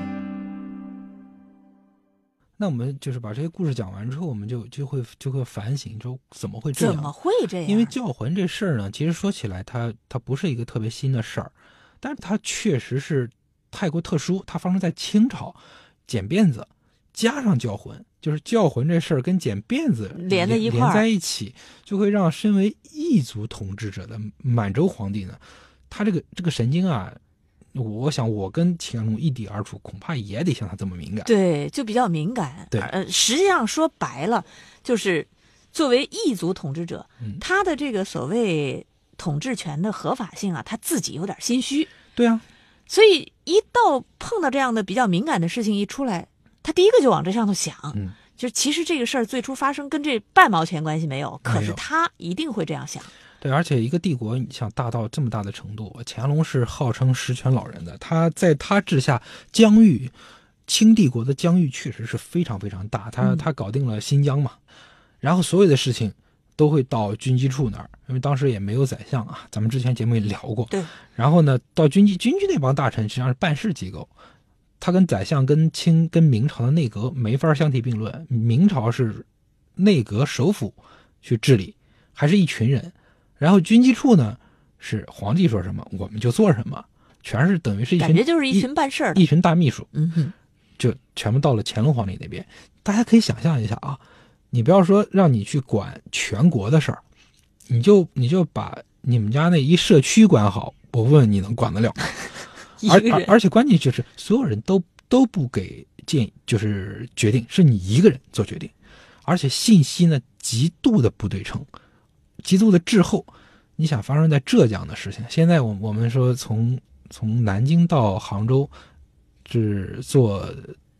那我们就是把这些故事讲完之后，我们就就会就会反省，说怎么会这怎么样？会这样？因为叫魂这事儿呢，其实说起来它，它不是一个特别新的事儿，但是它确实是太过特殊。它发生在清朝，剪辫子加上叫魂，就是叫魂这事儿跟剪辫子连在一块儿连在一起，就会让身为异族统治者的满洲皇帝呢，他这个这个神经啊，我想我跟乾隆一抵而处，恐怕也得像他这么敏感。对，就比较敏感。对呃，实际上说白了，就是作为异族统治者，嗯他的这个所谓统治权的合法性啊，他自己有点心虚，对啊，所以一到碰到这样的比较敏感的事情一出来，他第一个就往这上头想。嗯就其实这个事儿最初发生跟这半毛钱关系没有，可没是有他一定会这样想。对，而且一个帝国，你想大到这么大的程度，乾隆是号称十全老人的，他在他治下，疆域，清帝国的疆域确实是非常非常大，他嗯他搞定了新疆嘛，然后所有的事情都会到军机处那儿，因为当时也没有宰相啊，咱们之前节目也聊过，对，然后呢，到军机军机那帮大臣实际上是办事机构，他跟宰相、跟清、跟明朝的内阁没法相提并论。明朝是内阁首辅去治理，还是一群人。然后军机处呢是皇帝说什么我们就做什么，全是等于是一群感觉就是一群办事儿的一。群大秘书，嗯哼，就全部到了乾隆皇帝那边。大家可以想象一下啊，你不要说让你去管全国的事儿，你就你就把你们家那一社区管好，我问问你能管得了吗？一而个而人而且关键就是所有人都都不给建议，就是决定是你一个人做决定，而且信息呢极度的不对称，极度的滞后。你想发生在浙江的事情，现在我我们说从从南京到杭州，只坐